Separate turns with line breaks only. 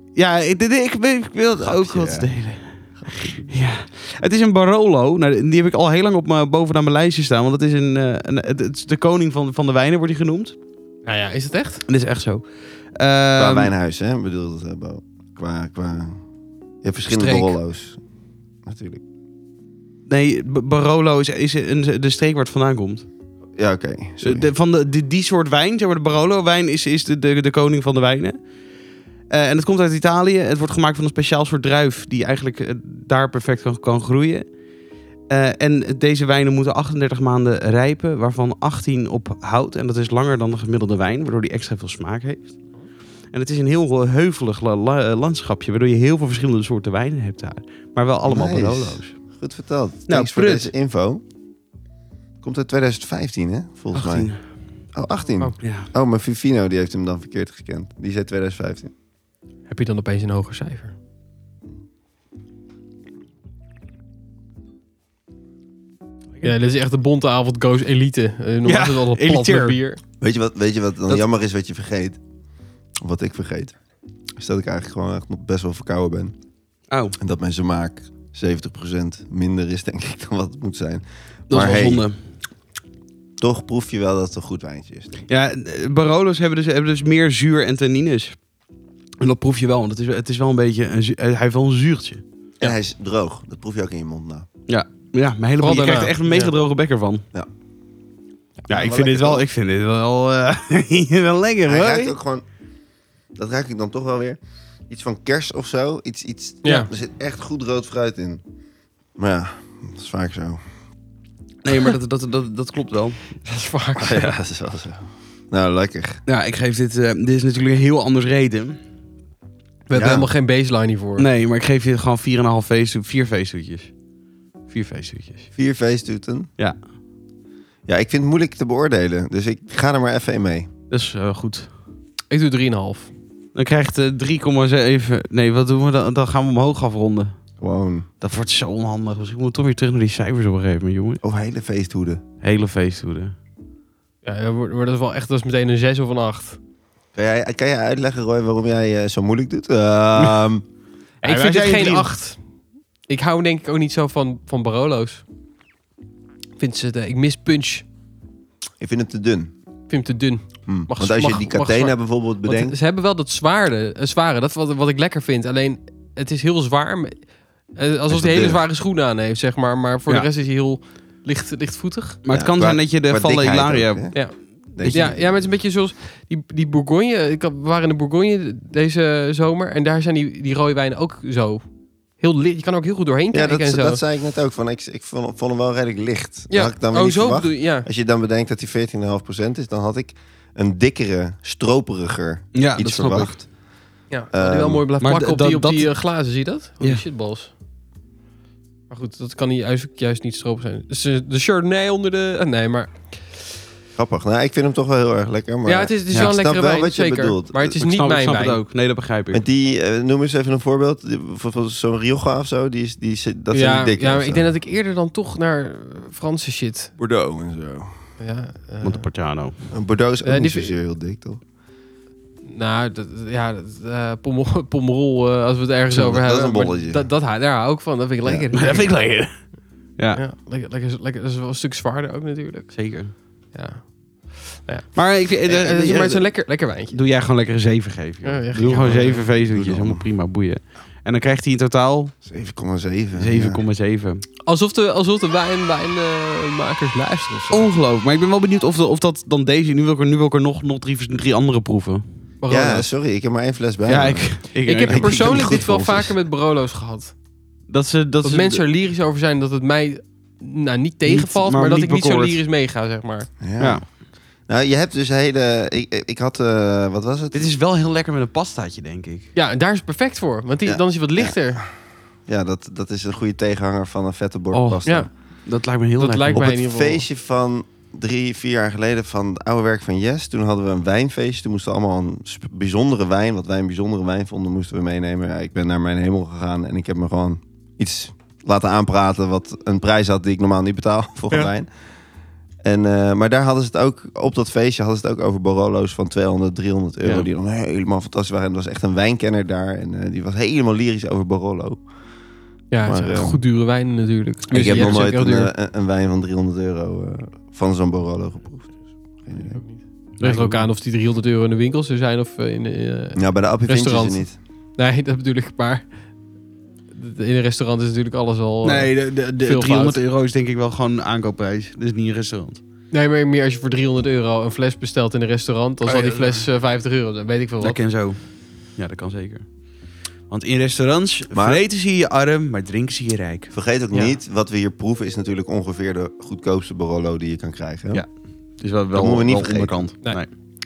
Ja, ik, dit- ik, ik wil ook
Grapje,
wat
hè?
delen. Ja, het is een Barolo. Nou, die heb ik al heel lang op mijn, bovenaan mijn lijstje staan. Want het is, een, eh, een, het, het is de koning van, van de wijnen, wordt hij genoemd.
Nou ja, is het echt?
Dat is echt zo.
qua
Ehm,
wijnhuis, hè? Ik bedoel, dat, eh, Bo. qua, qua... Je hebt verschillende
Streek.
rollo's. Natuurlijk.
Nee, B- Barolo is, is een, de streek waar het vandaan komt.
Ja, oké. sorry.
De- van de, die- die soort wijn, zeg maar, de Barolo-wijn is, is de, de, de koning van de wijnen. Eh, en het komt uit Italië. Het wordt gemaakt van een speciaal soort druif die eigenlijk eh, daar perfect kan, kan groeien. Eh, en deze wijnen moeten 38 maanden rijpen, waarvan 18 op hout. En dat is langer dan de gemiddelde wijn, waardoor die extra veel smaak heeft. En het is een heel heuvelig la- la- eh, landschapje, waardoor je heel veel verschillende soorten wijnen hebt daar. Maar wel allemaal
Nice.
Barolo's.
Goed verteld. Thanks voor
prut.
deze info. Komt uit 2015, hè? Volgens
18.
mij. Oh, 18.
Oh.
Oh.
Ja.
maar Vivino die heeft hem dan verkeerd gekend. Die zei 2015.
Heb je dan opeens een hoger cijfer? Ja, dit is echt de bonte avond goes elite. Eh, normaal
Ja,
is het altijd plat
elitair.
met bier.
Weet je wat, weet je wat dan
Dat-
jammer is wat je vergeet? Of wat ik vergeet? Is dat ik eigenlijk gewoon echt nog best wel verkouden ben.
Oh,
En dat mijn smaak 70% minder is, denk ik, dan wat het moet zijn.
dat
Maar
is wel
hey,
zonde.
Toch proef je wel dat het een goed wijntje is.
Ja, eh, Barolo's hebben dus, hebben dus meer zuur en tannines. En dat proef je wel, want het is, het is wel een beetje... Een, zu- eh, hij heeft wel een zuurtje.
En hij is droog. Dat proef je ook in je mond nou.
Ja, ja maar helemaal, je
daarna.
krijgt er echt een mega
Ja.
droge bekker van.
Ja.
Ja, ik vind,
wel
dit
lekker,
wel,
toch?
ik vind dit wel, eh, wel lekker
Hij
hoor.
ruikt ook gewoon... Dat ruik ik dan toch wel weer. Iets van kers of zo. Iets, iets,
Ja.
Er zit echt goed rood fruit in. Maar ja, dat is vaak zo.
Nee, maar dat, dat, dat, dat klopt wel.
Dat is vaak.
Ja, dat is wel zo. Nou, lekker.
Ja, ik geef dit... eh, dit is natuurlijk een heel anders reden.
We hebben
Ja.
helemaal geen baseline hiervoor.
Nee, maar ik geef dit gewoon 4,5 feestdoet, 4 feestdoetjes. 4 feestdoetjes.
Vier feestdoeten.
Ja.
Ja, ik vind het moeilijk te beoordelen. Dus ik ga er maar even in mee.
Dat is eh, goed.
Ik doe 3,5.
Dan krijgt eh 3,7... Nee, wat doen we dan? Dan gaan we omhoog afronden.
Gewoon.
Dat wordt zo onhandig. Misschien moeten we toch weer terug naar die cijfers op een gegeven moment, jongen.
Oh, hele feesthoeden.
Hele feesthoeden.
Ja, dat wordt wordt dat wel echt dat is meteen een 6 of een 8.
Kan jij, kan jij uitleggen, Roy, waarom jij eh, zo moeilijk doet? Ehm,
ik
wij
vind dit
zijn
geen
drie.
8. Ik hou denk ik ook niet zo van, van Barolo's. Ik Vind ze, de- ik mis punch. Ik
ik vind het te dun.
vind hem te dun.
Hm,
Mag-
Want als je
mag-
die
mag
Catena
zwaar-
bijvoorbeeld
Want
bedenkt.
ze hebben wel dat zwaarde, eh, zware, dat wat, wat ik lekker vind. Alleen, het is heel zwaar. maar, eh,
dat
Alsof hij hele
dun?
zware schoenen aan heeft, zeg maar. Maar voor
Ja.
de rest is hij heel licht, lichtvoetig.
Maar het
Ja,
kan
qua-
zijn dat je de
qua
Valle
dikheid
eh, Hilaria...
ook, hè?
Ja.
Denk je-
ja, ja, maar het is een beetje zoals die, die Bourgogne. Ik had- we waren in de Bourgogne deze zomer. En daar zijn die, die rode wijnen ook zo. Heel licht. Je kan er ook heel goed doorheen
Ja,
kijken
dat,
en zo.
dat zei ik net ook. Van, ik ik vond, vond hem wel redelijk licht. Dat
ja,
Had ik dan weer
oh,
niet
zo
verwacht.
bedoel je. Ja.
Als je dan bedenkt dat hij 14,5% is, dan had ik een dikkere, stroperiger
Ja,
iets verwacht.
Ja, dat hij wel
Ehm,
mooi blijft
maar
plakken op
dat-
die, op
dat-
die eh, glazen, zie je dat? Holy
Ja.
shitballs. Maar goed, dat kan niet, juist, juist niet stroop zijn. Dus, eh, de Chardonnay onder de... eh, nee, maar...
Grappig. Nou, ik vind hem toch wel heel erg lekker. Maar
ja, het is, het is
ja,
wel
ik
een
snap
lekkere
wel
wijn,
wat je
zeker.
bedoelt.
Maar het is
Ik
niet
snap, ik
mijn
snap
wijn.
het ook. Nee, dat begrijp ik.
Met die, eh, noem eens even een voorbeeld. Die- bijvoorbeeld Zo'n Rioja of zo, die is, die is, dat zijn
ja,
die dikke.
ja, maar
of
ik
zo.
denk dat ik eerder dan toch naar eh, Franse shit...
Bordeaux en zo.
Ja, eh,
Montepulciano.
En Bordeaux is ook
Ja,
niet
Eh, die-
zozeer heel dik, toch?
nou, dat, ja, dat, eh, pommel- pommerol, eh, als we het ergens
Zo,
over
dat is
hebben.
een
maar
bolletje.
Dat, dat, hou- daar hou ik van, dat vind ik
Ja.
lekker.
Dat vind ik lekker. Ja,
Ja, lekker, lekker, lekker. Dat is wel een stuk zwaarder ook natuurlijk.
zeker.
Ja.
Maar, ik, eh,
Eh,
eh,
eh, maar het is een
eh,
lekker, lekker wijntje.
doe jij gewoon lekker een 7 geven. joh.
Ja, ja,
Doe
ja,
gewoon
ja.
7 feestdoetjes.
Doe
Helemaal
dan.
prima, boeien. En dan krijgt hij in totaal
7,7.
7,7.
Alsof de, alsof de wijn, wijnmakers luisteren of zo.
Ongelooflijk. Maar ik ben wel benieuwd of, de, of dat dan deze... Nu wil ik er, nu wil ik er nog, nog drie, drie andere proeven.
Ja.
Barolo's.
ja, sorry. Ik heb maar één fles bij
Ja,
me.
ik, ik,
ik heb
ik-
persoonlijk
ik-
dit wel
goed dus. volgens.
vaker met Barolo's gehad.
dat ze, dat
Dat,
ze,
mensen er lyrisch over zijn dat het mij nou, niet tegenvalt,
maar
maar, dat
niet
ik niet zo
bekoort.
lyrisch meega, zeg maar.
Ja.
Ja.
Nou, je hebt dus hele... Ik, ik had... eh, wat was het?
Dit is wel heel lekker met een pastaatje, denk ik.
Ja, en daar is het perfect voor, want die,
Ja.
dan is hij wat lichter.
Ja, Ja, dat, dat is een goede tegenhanger van een vette
Oh,
bordpasta.
ja.
Dat lijkt me heel
Dat
lekker.
lijkt
Op
mij
het
in ieder geval.
feestje van drie, vier jaar geleden van het oude werk van Yes. Toen hadden we een wijnfeestje. Toen moesten we allemaal een sp- bijzondere wijn, wat wij een bijzondere wijn vonden, moesten we meenemen. Ja, ik ben naar mijn hemel gegaan en ik heb me gewoon iets laten aanpraten wat een prijs had die ik normaal niet betaal voor een
Ja.
wijn. En, eh, maar daar hadden ze het ook, op dat feestje hadden ze het ook over Barolo's van 200, 300 euro.
Ja.
Die dan helemaal fantastisch waren. En er was echt een wijnkenner daar. En eh, die was helemaal lyrisch over Barolo.
Ja, het
Maar,
zijn echt
eh,
goed dure wijnen natuurlijk.
Ik
Dus Tenminste,
heb
ja,
nog nooit
het is ook
een,
heel duur.
eh, een wijn van 300 euro eh, van zo'n Barolo geproefd. Dus geen idee.
Ligt er ook aan of die 300 euro in de winkels er zijn of eh, in... eh,
Nou, bij de appie vind je ze
Restaurant.
niet.
nee, dat bedoel ik, maar... In een restaurant is natuurlijk alles al... eh,
Nee, de, de, de
Veel
300
fout.
euro is denk ik wel gewoon een aankoopprijs. Dus niet een restaurant.
Nee, maar meer als je voor 300 euro een fles bestelt in een restaurant, dan
Oh,
zal
ja,
die fles eh, 50 euro, dan weet ik veel wat.
Lekker en zo. Ja, dat kan zeker. Want in restaurants
Maar-
vreten ze je arm, maar drinken ze je rijk.
Vergeet ook
Ja.
niet, wat we hier proeven is natuurlijk ongeveer de goedkoopste Barolo die je kan krijgen.
Ja. Dus wel, wel,
moeten we niet
wel
vergeten.
onderkant.
Nee.